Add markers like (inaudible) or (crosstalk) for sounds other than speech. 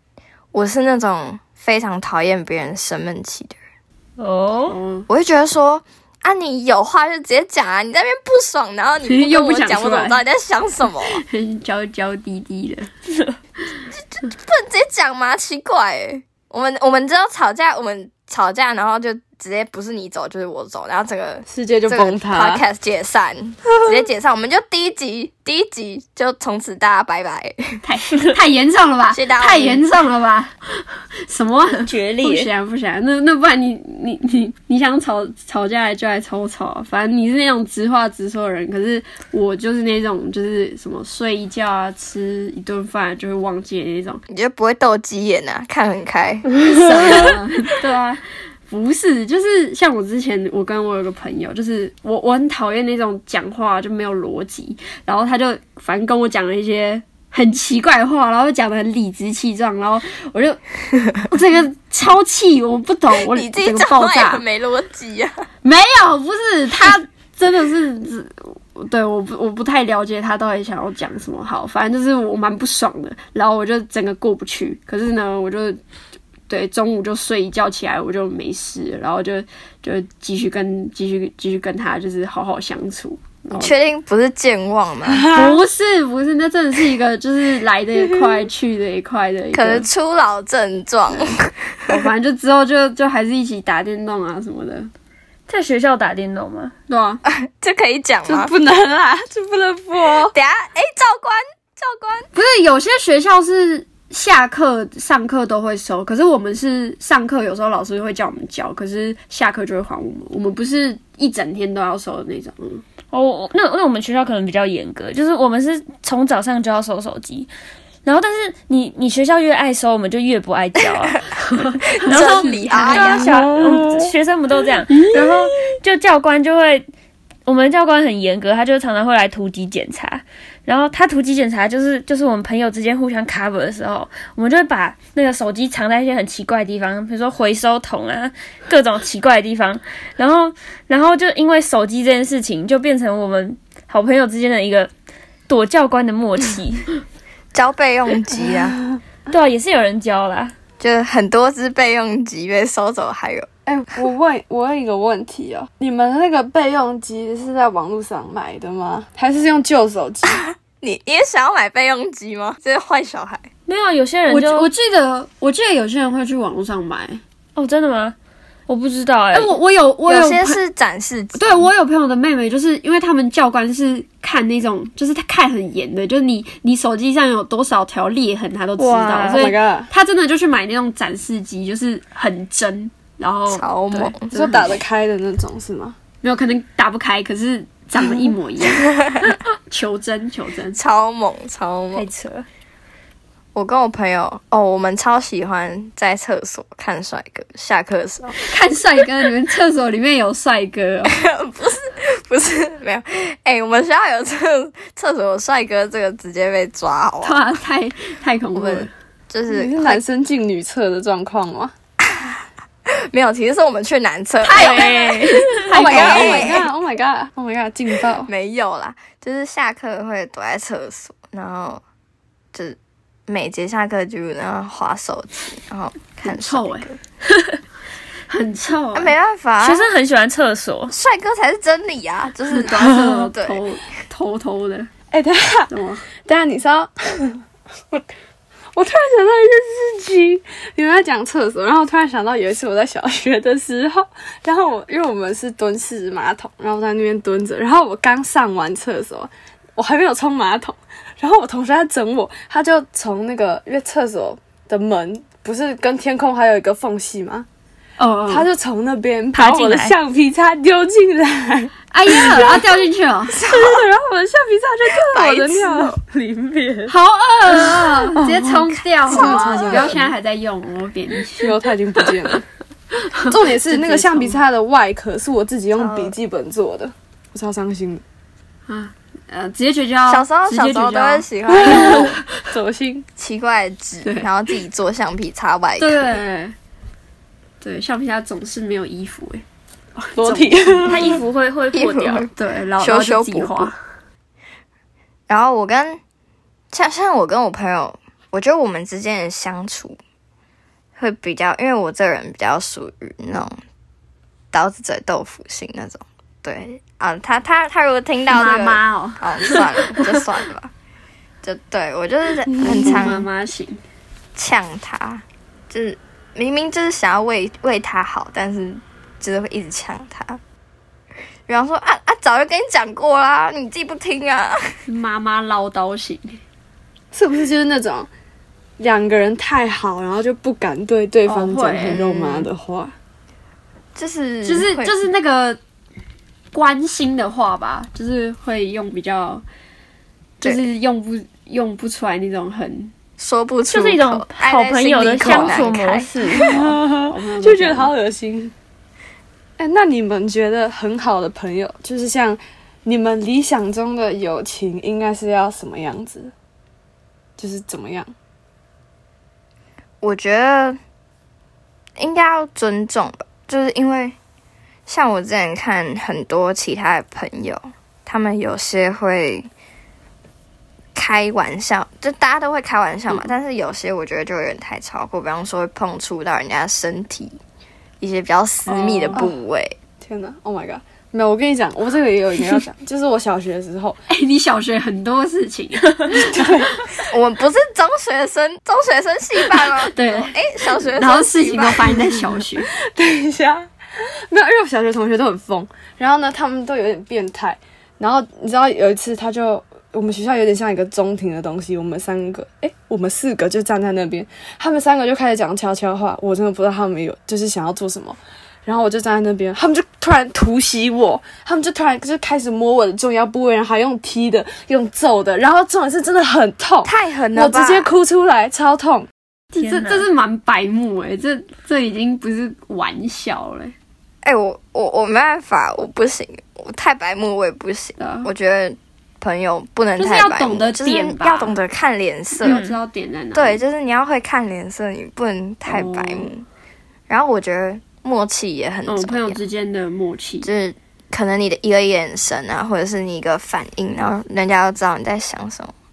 我是那种非常讨厌别人生闷气的人，哦，哦，我会觉得说啊，你有话就直接讲啊，你在那边不爽，然后你不又跟不我讲讲，出我怎么来知道你在想什么啊、娇娇滴滴的，不能直接讲吗？奇怪、欸，我们我们知道吵架，我们吵架，然后就直接不是你走就是我走，然后整个世界就这个崩塌。 ，podcast 解散，直接解散，我们就第一集第一集就从此大家拜拜。太太严重了吧？谢谢大家。太严重了吧？ (laughs) 什么啊？决不 (laughs) 裂。行啊不行啊，那那不然你你你你想吵吵架来就来吵吵啊，反正你是那种直话直说的人，可是我就是那种就是什么睡一觉啊，吃一顿饭啊就会忘记的那种你就不会斗鸡眼啊，看很开。嗯对啊， (laughs) 不是，就是像我之前我跟我有个朋友，就是我我很讨厌那种讲话就没有逻辑，然后他就反正跟我讲了一些。很奇怪的话，然后讲的很理直气壮，然后我就 (laughs) 我整个超气，我不懂，我你自己整个讲爆话也炸很，没逻辑 (laughs) 啊！没有，不是他真的是，对，我不我不太了解他到底想要讲什么。好，反正就是我蛮不爽的，然后我就整个过不去。可是呢，我就对中午就睡一觉起来，我就没事了，然后就就继续跟继续继续跟他就是好好相处。你确定不是健忘吗？不是不是，那真的是一个就是来的也快，去的也快的 (laughs) 一可 (laughs) 个能。初老症 (laughs) 状。好反正就之后就就还是一起打电动啊什么的。在学校打电动吗？对啊，这可以讲这吗？不能啦， (laughs) 这不能播。等一下，哎，教官，教官，不是有些学校是下课、上课都会收，可是我们是上课有时候老师会叫我们交，可是下课就会还我们。我们不是一整天都要收的那种。嗯哦，我那那我们学校可能比较严格，就是我们是从早上就要收手机，然后但是你你学校越爱收，我们就越不爱教啊。然后真厉害对啊，呀！小、嗯学生不都这样？然后就教官就会，我们教官很严格，他就常常会来突击检查。然后他突击检查就是就是我们朋友之间互相 cover 的时候，我们就会把那个手机藏在一些很奇怪的地方，比如说回收桶啊，各种奇怪的地方。然后然后就因为手机这件事情，就变成我们好朋友之间的一个躲教官的默契。教备用机 (laughs) 啊，对啊，也是有人教啦。就是很多只备用机被收走，还有哎、我问， (laughs) 我问一个问题哦，你们那个备用机是在网络上买的吗？还是用旧手 (laughs) 机？你，你也想要买备用机吗？这是坏小孩。没有啊，有些人我就我记得我记得有些人会去网络上买。哦，真的吗？我不知道哎、哎、我我有我有些朋是展示机，对我有朋友的妹妹，就是因为他们教官是看那种，就是他看很严的，就是你你手机上有多少条裂痕，他都知道哇，所 Oh 以 my god！他真的就去买那种展示机，就是很真，然后超对猛。你说打得开的那种是吗？没有可能打不开，可是长得一模一 (laughs) 样。求真，求真，超猛，超猛！扯了。我跟我朋友哦，我们超喜欢在厕所看帅哥。下课的时候，看帅哥，你们厕所里面有帅哥、 (laughs) 哦，不是没有，哎、我们学校有厕厕所有帅哥，这个直接被抓好不好哇，太太恐我怖了们。就是你是男生进女厕的状况 (laughs) 吗没有，其实是我们去男厕。 ？Oh my god! 哎 Oh my god! Oh my god! Oh my god! 劲爆！没有啦，就是下课会躲在厕所，然后就是每节下课就然后划手机，然后看帅臭哥。哎、很臭、啊，欸。没办法、啊，学生很喜欢厕所，帅哥才是真理啊！就是啊对，偷偷偷 (laughs) 的，哎，等一下，懂吗？等一下，你是要 (laughs) 我？我突然想到一件事情，你们在讲厕所，然后我突然想到有一次我在小学的时候，然后我因为我们是蹲式马桶，然后我在那边蹲着，然后我刚上完厕所，我还没有冲马桶，然后我同学在整我，他就从那个因为厕所的门不是跟天空还有一个缝隙吗？哦，哦他就从那边嗯爬把进我的来橡皮擦丢进来。哎呀， (laughs) 要掉进去哦了，然后我的橡皮擦就掉到我的 (laughs) 尿里面，啊好恶 (laughs) 啊！直接冲掉好吗？超级恶不要现在还在用，我扁你。最后哦它已经不见了。重点是那个橡皮擦的外壳是我自己用笔记本做的，我超伤心的，呃，直接绝交。小时候直小接时候都绝交会。喜欢用走心。奇怪的纸，然后自己做橡皮擦外壳。对对，橡皮擦总是没有衣服哎、裸体，他衣服会会破掉。对，老修老修就自己补补画。然后我跟像像我跟我朋友，我觉得我们之间的相处会比较，因为我这个人比较属于那种刀子嘴豆腐心那种。对啊，他他他如果听到妈这个，妈哦，哦，算了，就算了吧。就对我就是很嗯妈常妈型，呛他，就是明明就是想要为为他好，但是就是会一直呛他。比方说啊啊，早就跟你讲过啦，你自己不听啊。妈妈唠叨型， (laughs) 是不是就是那种两个人太好，然后就不敢对对方讲哦会很肉麻的话？就是就是会就是那个关心的话吧，就是会用比较，对就是用不用不出来那种很，说不出就口，是一种好朋友的相处模式。式。哦嗯就觉得好恶心。哎，那你们觉得很好的朋友，就是像你们理想中的友情，应该是要什么样子？就是怎么样？我觉得应该要尊重吧，就是因为像我之前看很多其他的朋友，他们有些会开玩笑，就大家都会开玩笑嗯嘛，但是有些我觉得就有点太超过，比方说会碰触到人家身体一些比较私密的部位。天哪！Oh my god！没有，我跟你讲，我这个也有一个要讲，就是我小学的时候，哎、你小学很多事情，。(laughs) 哦我们不是中学生，中学生戏班哦 (laughs) 对哎、小学生然后事情戏都班发生在 (laughs) 小学，等一下， (laughs) 没有，因为我小学同学都很疯，然后呢，他们都有点变态。然后你知道有一次，他就我们学校有点像一个中庭的东西，我们三个，诶，我们四个就站在那边，他们三个就开始讲悄悄话，我真的不知道他们有就是想要做什么。然后我就站在那边，他们就突然突袭我，他们就突然就开始摸我的重要部位，然后还用踢的、用揍的，然后重点是真的很痛，太狠了我吧！直接哭出来，超痛。这天这哪这是蛮白目哎、这这已经不是玩笑了、哎、我我我没办法，我不行，我太白目我也不行。对啊我觉得朋友不能就是太要白目，懂得就是点吧嗯要懂得看脸色。要知道点在哪。对，，就是你要会看脸色，你不能太白目。然后我觉得默契也很重哦嗯，要，朋友之间的默契，就是可能你的一个眼神啊，或者是你一个反应，然后人家都知道你在想什么，